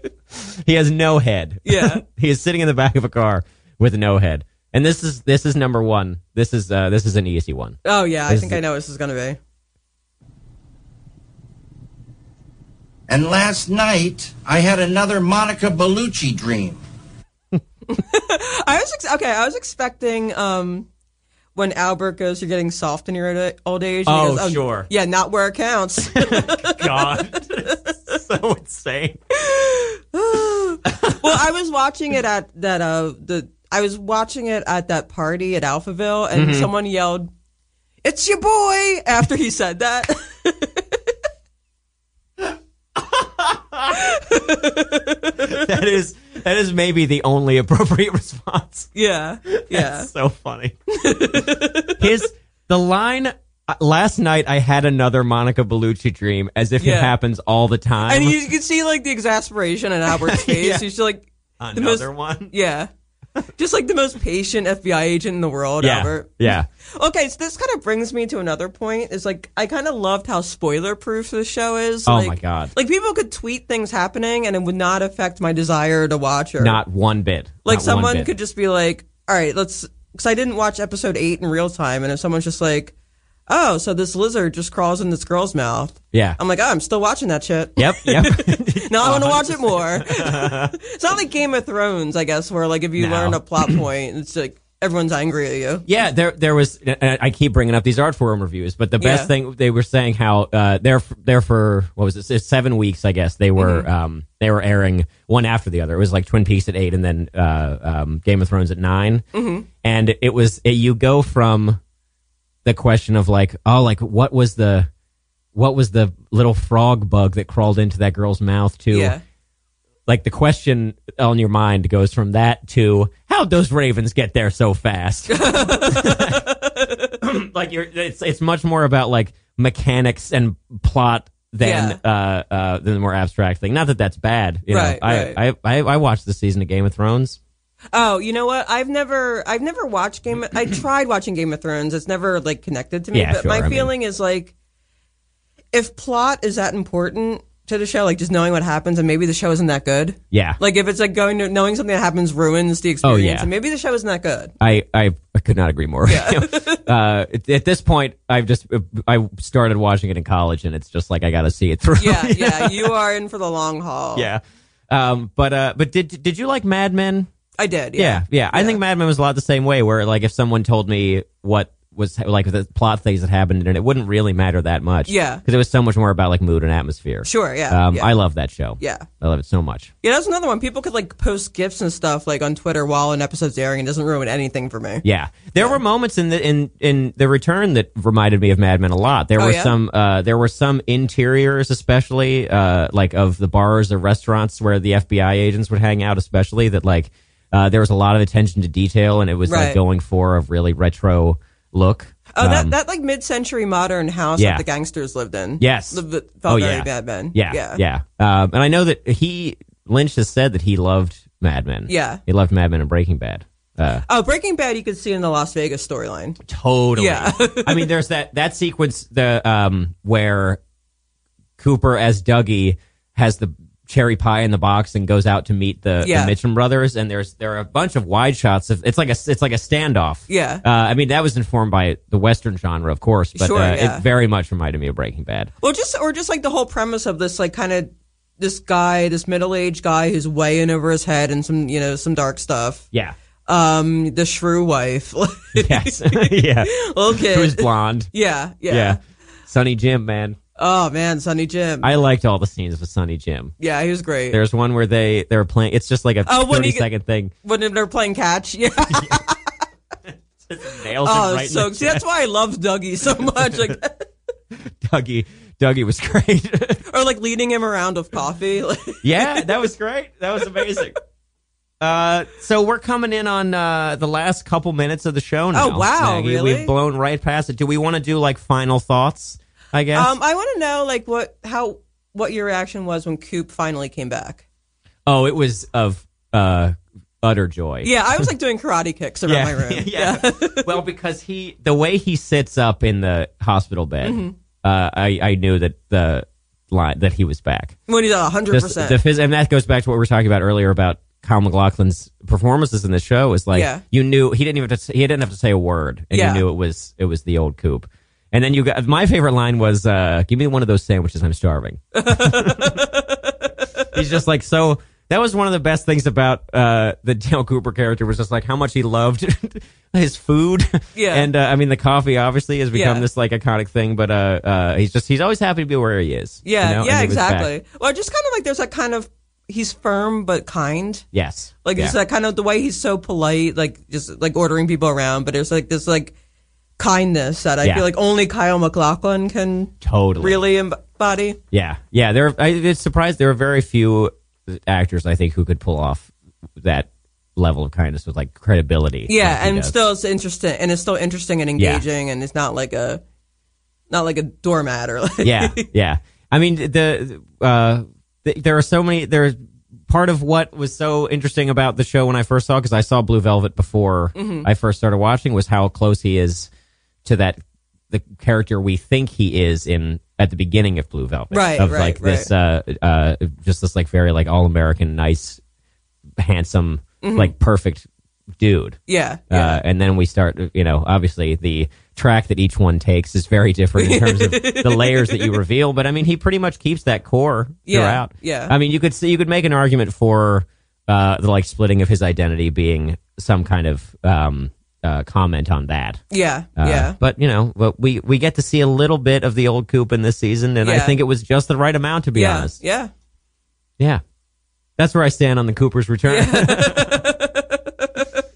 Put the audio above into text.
He has no head. Yeah. he is sitting in the back of a car with no head. And this is this is number one. This is uh, this is an easy one. Oh yeah, I think I know what this is gonna be. And last night, I had another Monica Bellucci dream. I was ex- okay. I was expecting um when Albert goes, "You're getting soft in your old- old age." and he Oh, goes, sure. Yeah, not where it counts. God, so insane. well, I was watching it at that uh the I was watching it at that party at Alphaville, and Mm-hmm. someone yelled, "It's your boy!" after he said that. That is that is maybe the only appropriate response. yeah, yeah. That's so funny. His the line uh, last night I had another Monica Bellucci dream as if Yeah. it happens all the time. And you, can see like the exasperation on Albert's face. Yeah. He's just like another the most, one. yeah, just like the most patient FBI agent in the world, Yeah. Albert. Yeah. Okay, so this kind of brings me to another point. Is like I kind of loved how spoiler proof the show is. Oh like, my God. Like people could tweet things happening, and it would not affect my desire to watch. Or Not one bit. like Not someone bit. could just be like, "All right, let's." Because I didn't watch episode eight in real time, and if someone's just like, "Oh, so this lizard just crawls in this girl's mouth," Yeah. I'm like, "Oh, I'm still watching that shit." Yep. Yep. Now I want to watch it more. it's not like Game of Thrones, I guess, where like if you No. learn a plot point, it's like everyone's angry at you. Yeah, there there was. and I keep bringing up these Artforum reviews, but the best Yeah. thing they were saying how uh, they're they're for what was it? Seven weeks, I guess. They were Mm-hmm. um, they were airing one after the other. It was like Twin Peaks at eight, and then uh, um, Game of Thrones at 9 Mm-hmm. And it was it, you go from the question of like oh like what was the what was the little frog bug that crawled into that girl's mouth to Yeah. like the question on your mind goes from that to how'd those ravens get there so fast? Like you're it's it's much more about like mechanics and plot than uh uh than the more abstract thing. Not that that's bad you Right, know I, right. I i i watched the season of game of thrones Oh, you know what? I've never, I've never watched Game. Of, I tried watching Game of Thrones. It's never like connected to me. Yeah, but sure, my I mean- feeling is like, if plot is that important to the show, like just knowing what happens, and maybe the show isn't that good. yeah Like if it's like going to knowing something that happens ruins the experience, Oh, yeah. and maybe the show isn't that good. I, I could not agree more. uh, at, at this point, I've just I started watching it in college, and it's just like I got to see it through. Yeah, yeah, you are in for the long haul. yeah. Um, but uh, but did did you like Mad Men? I did. Yeah, Yeah, yeah. I think Mad Men was a lot the same way. Where like if someone told me what was like the plot things that happened, and it wouldn't really matter that much. Yeah. because it was so much more about like mood and atmosphere. Sure, yeah, Um, yeah. I love that show. Yeah. I love it so much. Yeah, that's another one. People could like post gifs and stuff like on Twitter while an episode's airing. It doesn't ruin anything for me. Yeah, there were moments in the in in the return that reminded me of Mad Men a lot. There Oh, were yeah? some uh, there were some interiors, especially uh, like of the bars or restaurants where the FBI agents would hang out, especially that like uh, there was a lot of attention to detail, and it was like going for a really retro look. Oh, that, Um, that like mid-century modern house Yeah. that the gangsters lived in. Yes. the, the, felt Oh, very yeah. Mad Men. Yeah, yeah, yeah. Um, and I know that he Lynch has said that he loved Mad Men. Yeah. he loved Mad Men and Breaking Bad. Uh, Oh, Breaking Bad, you could see in the Las Vegas storyline. totally. Yeah. I mean, there's that that sequence the um where Cooper as Dougie has the cherry pie in the box and goes out to meet the, Yeah. the Mitchum brothers, and there's there are a bunch of wide shots of it's like a it's like a standoff. Yeah. Uh, I mean, that was informed by the Western genre, of course, but Sure, uh, yeah. it very much reminded me of Breaking Bad. Well, just or just like the whole premise of this, like kind of this guy, this middle-aged guy who's way in over his head and some, you know, some dark stuff. Yeah. Um, the shrew wife, Yes. yeah. Okay. Who's blonde? Yeah, yeah, Yeah. Sonny Jim, man. Oh man, Sonny Jim. I liked all the scenes with Sonny Jim. yeah, he was great. There's one where they they're playing. It's just like a Oh, when thirty he get- second thing. when they're playing catch. Yeah. Nails him oh, right so see, that's why I love Dougie so much. Like, Dougie. Dougie was great. or like leading him around with coffee. Yeah, that was great. That was amazing. Uh, so we're coming in on uh, the last couple minutes of the show now. Oh, wow, Maggie. really? We've blown right past it. Do we want to do like final thoughts? I guess. um, I want to know like what how what your reaction was when Coop finally came back. oh, it was of uh, utter joy. Yeah, I was like doing karate kicks around my room. yeah. well, because he, the way he sits up in the hospital bed, Mm-hmm. uh, I, I knew that the line that he was back. when he's hundred percent. the phys- and that goes back to what we were talking about earlier about Kyle MacLachlan's performances in the show is like Yeah. you knew he didn't even have to, say- he didn't have to say a word, and Yeah. you knew it was it was the old coop. And then you got my favorite line was, uh, "Give me one of those sandwiches. I'm starving." He's just like so. That was one of the best things about uh, the Dale Cooper character was just like how much he loved his food. Yeah. and uh, I mean the coffee obviously has become Yeah. this like iconic thing, but uh, uh, he's just he's always happy to be where he is. Yeah, you know? yeah, And he was back. exactly. Well, just kind of like there's that kind of he's firm but kind. Yes, Like yeah. just that kind of the way he's so polite, like just like ordering people around, but there's like this like kindness that I Yeah. feel like only Kyle MacLachlan can totally really embody. Yeah, yeah. There, I, it's surprised there are very few actors I think who could pull off that level of kindness with like credibility. Yeah, and does. still it's interesting, and it's still interesting and Yeah. engaging, and it's not like a not like a doormat or like yeah, yeah. I mean, the uh, th- there are so many. There's part of what was so interesting about the show when I first saw because I saw Blue Velvet before Mm-hmm. I first started watching was how close he is to that the character we think he is in at the beginning of Blue Velvet. Right, Of right, like this, uh, uh, just this like very like all American, nice, handsome, like perfect dude. yeah, Mm-hmm. yeah. Uh, and then we start, you know, obviously the track that each one takes is very different in terms of the layers that you reveal. But I mean, he pretty much keeps that core Yeah, throughout. yeah. I mean, you could see, you could make an argument for uh, the like splitting of his identity being some kind of um, uh, comment on that. yeah, Uh, yeah. But you know, but we we get to see a little bit of the old Coop in this season, and I think it was just the right amount to be yeah, honest. yeah. Yeah. That's where I stand on the Cooper's return.